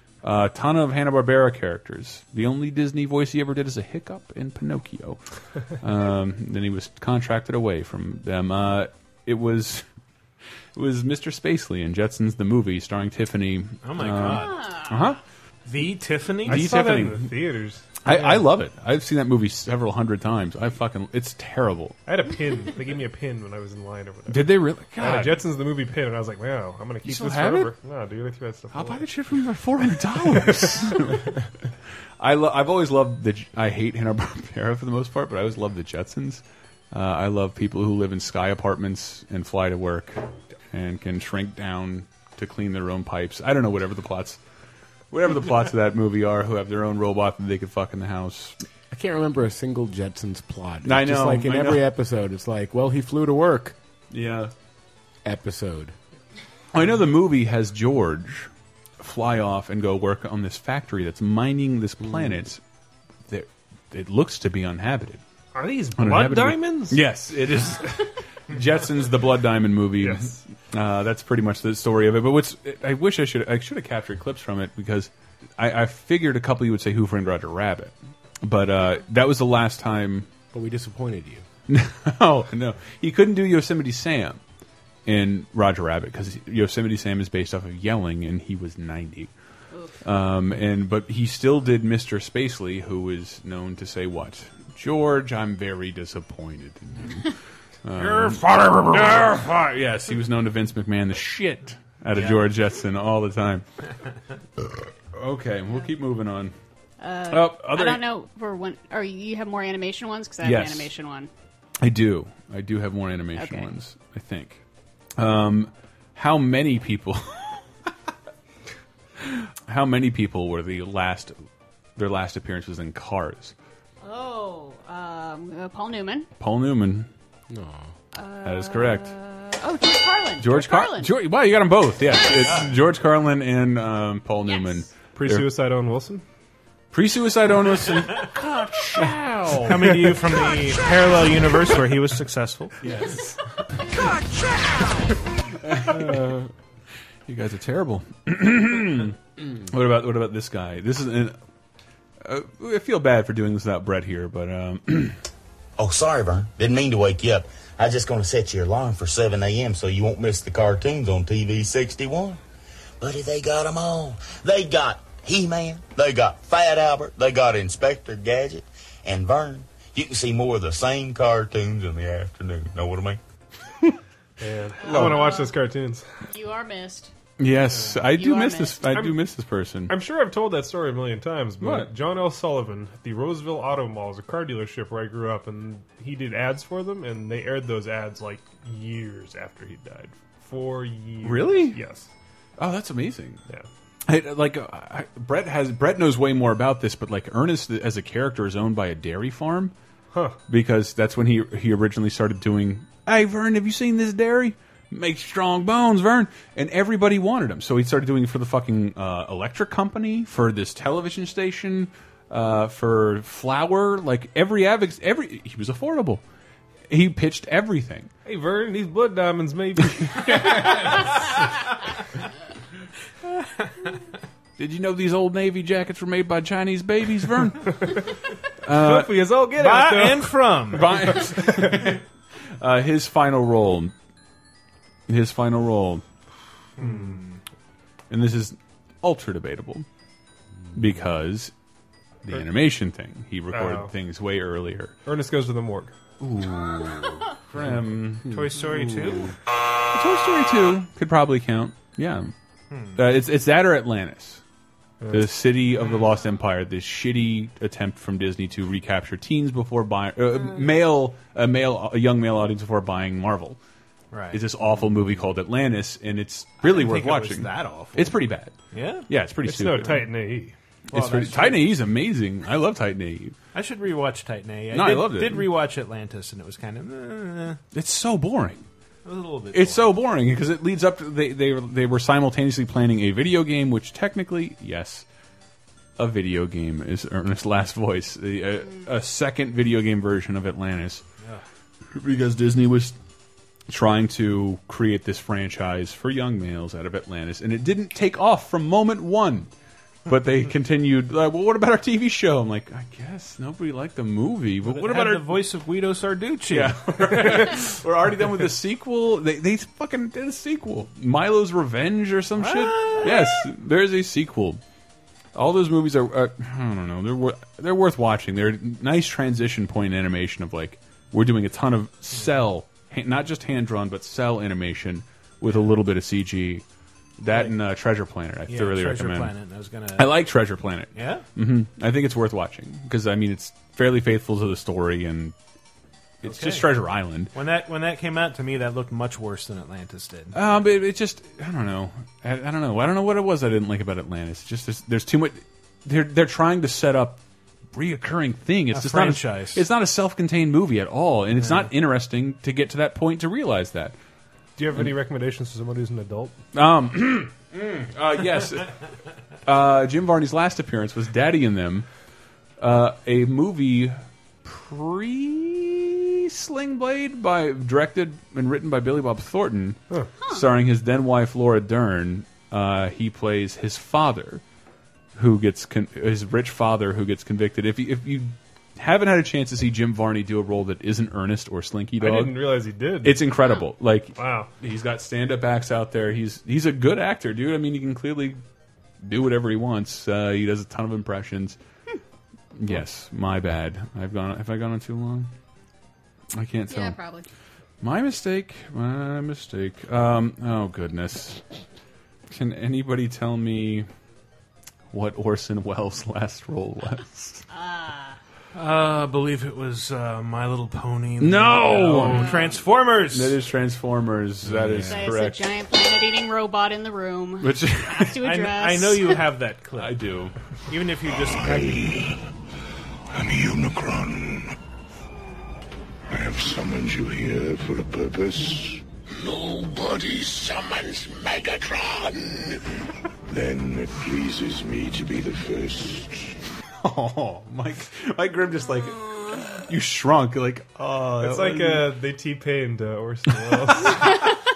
a ton of Hanna Barbera characters. The only Disney voice he ever did is a hiccup in Pinocchio. um, then he was contracted away from them. Uh, it was. It was Mr. Spacely in Jetsons the movie, starring Tiffany. Oh my um, God. Uh huh. the Tiffany. The Tiffany. I, I love it. I've seen that movie several hundred times. I fucking. It's terrible. I had a pin. They gave me a pin when I was in line or whatever. Did they really? I had a God. Jetsons the movie pin, and I was like, wow, I'm gonna keep still this have it? forever. No, dude, they threw that stuff. I'll away. buy the shit from you for four hundred dollars. I lo- I've always loved the. J- I hate Hanna Barbera for the most part, but I always love the Jetsons. Uh, I love people who live in sky apartments and fly to work. and can shrink down to clean their own pipes. I don't know whatever the plots, whatever the plots of that movie are. Who have their own robot that they could fuck in the house. I can't remember a single Jetsons plot. It's I Just know, like in I every know. episode, it's like, well, he flew to work. Yeah. Episode. I know the movie has George fly off and go work on this factory that's mining this Mm. planet that it looks to be uninhabited. Are these blood Uninhabited- diamonds? Yes, it is. Jetsons, the Blood Diamond movie. Uh, that's pretty much the story of it. But what's I wish I should I should have captured clips from it because I, I figured a couple you would say Who Framed Roger Rabbit, but uh, that was the last time. But we disappointed you. No, no, he couldn't do Yosemite Sam in Roger Rabbit because Yosemite Sam is based off of yelling, and he was ninety. Um, and but he still did Mr. Spacely, who is known to say what George, I'm very disappointed in you. Um, You're fired. You're fired. Yes, he was known to Vince McMahon the shit out of Yeah. George Jetson all the time. okay, we'll keep moving on. Uh, Oh, other- I don't know for when. Or you have more animation ones because I have Yes. an animation one. I do. I do have more animation Okay. ones. I think. Um, how many people? how many people were the last? Their last appearance was in Cars. Oh, um, uh, Paul Newman. Paul Newman. No. That is correct. Oh, George Carlin. Uh, George Carlin. George, wow, you got them both. Yeah, it's George Carlin and um, Paul Newman. Pre-suicide Owen Wilson. Pre-suicide Owen Wilson. Coming to you from the parallel universe where he was successful. Yes. you guys are terrible. what about what about this guy? This is an, uh, I feel bad for doing this without Brett here, but um, Oh, sorry, Vern. Didn't mean to wake you up. I was just going to set your alarm for 7 a.m. so you won't miss the cartoons on TV 61. Buddy, they got 'em all. They got He-Man. They got Fat Albert. They got Inspector Gadget. And Vern, you can see more of the same cartoons in the afternoon. Know what I mean? I want to watch those cartoons. You are missed. yes, I You do are miss this. missed. I do I'm- miss this person. I'm sure I've told that story a million times, but What? John L. Sullivan, the Roseville Auto Mall, is a car dealership where I grew up, and he did ads for them, and they aired those ads like years after he died. Four years. Really? Yes. Oh, that's amazing. Yeah. I, like uh, I, Brett has Brett knows way more about this, but like Ernest as a character is owned by a dairy farm, Huh. Because that's when he he originally started doing. Hey Vern, have you seen this dairy? Makes strong bones, Vern. And everybody wanted him, so he started doing it for the fucking uh, electric company, for this television station, uh, for flour. Like every avid, every he was affordable. He pitched everything. Hey, Vern, these blood diamonds, maybe. Did you know these old navy jackets were made by Chinese babies, Vern? Uh, Filthy as all get out, though. By- uh, his final role. His final role. And this is ultra debatable because the animation thing. He recorded Oh. things way earlier. Ernest goes to the morgue. Grim. Toy Story 2? Toy Story 2 could probably count. Yeah. Hmm. Uh, it's, it's that or Atlantis. Yeah. The city of the lost empire, this shitty attempt from Disney to recapture teens before buying uh, male a male a young male audience before buying Marvel. Right. Hmm. Is this awful movie called Atlantis, and it's really didn't worth think it was watching. that awful. It's pretty bad. Yeah? Yeah, it's pretty It's stupid. no Titan E. AE. Well, it's pretty, that's Titan AE is amazing. I love Titan AE. I should rewatch Titan A. No, I did, loved it. Did rewatch Atlantis, and it was kind of uh, It's so boring. a little bit. It's so boring because it leads up to they they they were simultaneously planning a video game, which technically, yes, a video game is Ernest's last voice, the- a, a second video game version of Atlantis, because Disney was trying to create this franchise for young males out of Atlantis, and it didn't take off from moment one. But they continued. Like, well, what about our TV show? I'm like, I guess nobody liked the movie. But, But it what had about our the voice of Guido Sarducci? yeah. We're already done with the sequel. They, they fucking did a sequel. Milo's Revenge or some shit. Yes, there's a sequel. All those movies are, uh, I don't know, they're, wor they're worth watching. They're a nice transition point in animation of like, we're doing a ton of cell, ha- not just hand drawn, but cell animation with a little bit of CG. That and uh, Treasure Planet, I Yeah, thoroughly Treasure recommend. Planet, I was gonna- I like Treasure Planet. Mm-hmm. Yeah? hmm I think it's worth watching because I mean it's fairly faithful to the story and It's Okay. just Treasure Island. When that when that came out to me, that looked much worse than Atlantis did. Um, but it, it just I don't know. I, I don't know. I don't know what it was I didn't like about Atlantis. Just there's, there's too much. They're they're trying to set up reoccurring thing. It's A just not. franchise. A, it's not a self-contained movie at all, and it's not interesting to get to that point to realize that. Do you have any recommendations for someone who's an adult? Um, uh, yes. Uh, Jim Varney's last appearance was Daddy and Them, uh, a movie pre Sling Blade by directed and written by Billy Bob Thornton, Huh. starring his then wife Laura Dern. Uh, he plays his father, who gets con his rich father who gets convicted. If you, if you haven't had a chance to see Jim Varney do a role that isn't Ernest or Slinky I Dog, didn't realize he did. it's incredible. Like Wow. he's got stand up acts out there. He's he's a good actor, dude. I mean, he can clearly do whatever he wants. Uh, he does a ton of impressions. yes, my bad. I've gone. Have I gone on too long? I can't tell. Yeah, probably. My mistake. My mistake. Um, oh goodness. Can anybody tell me what Orson Welles' last role was? Uh, I believe it was uh, My Little Pony. No! No, Transformers. That is Transformers. That is There's a correct. giant planet-eating robot in the room. Which has to I, kn- address. I know you have that clip. I do. Even if you just I'm Unicron. I have summoned you here for a purpose. Nobody summons Megatron. then it pleases me to be the first. Oh, Mike, Mike Grimm just like you shrunk. Like, oh, It's that like was- uh, they T-Pained uh, Orson Welles.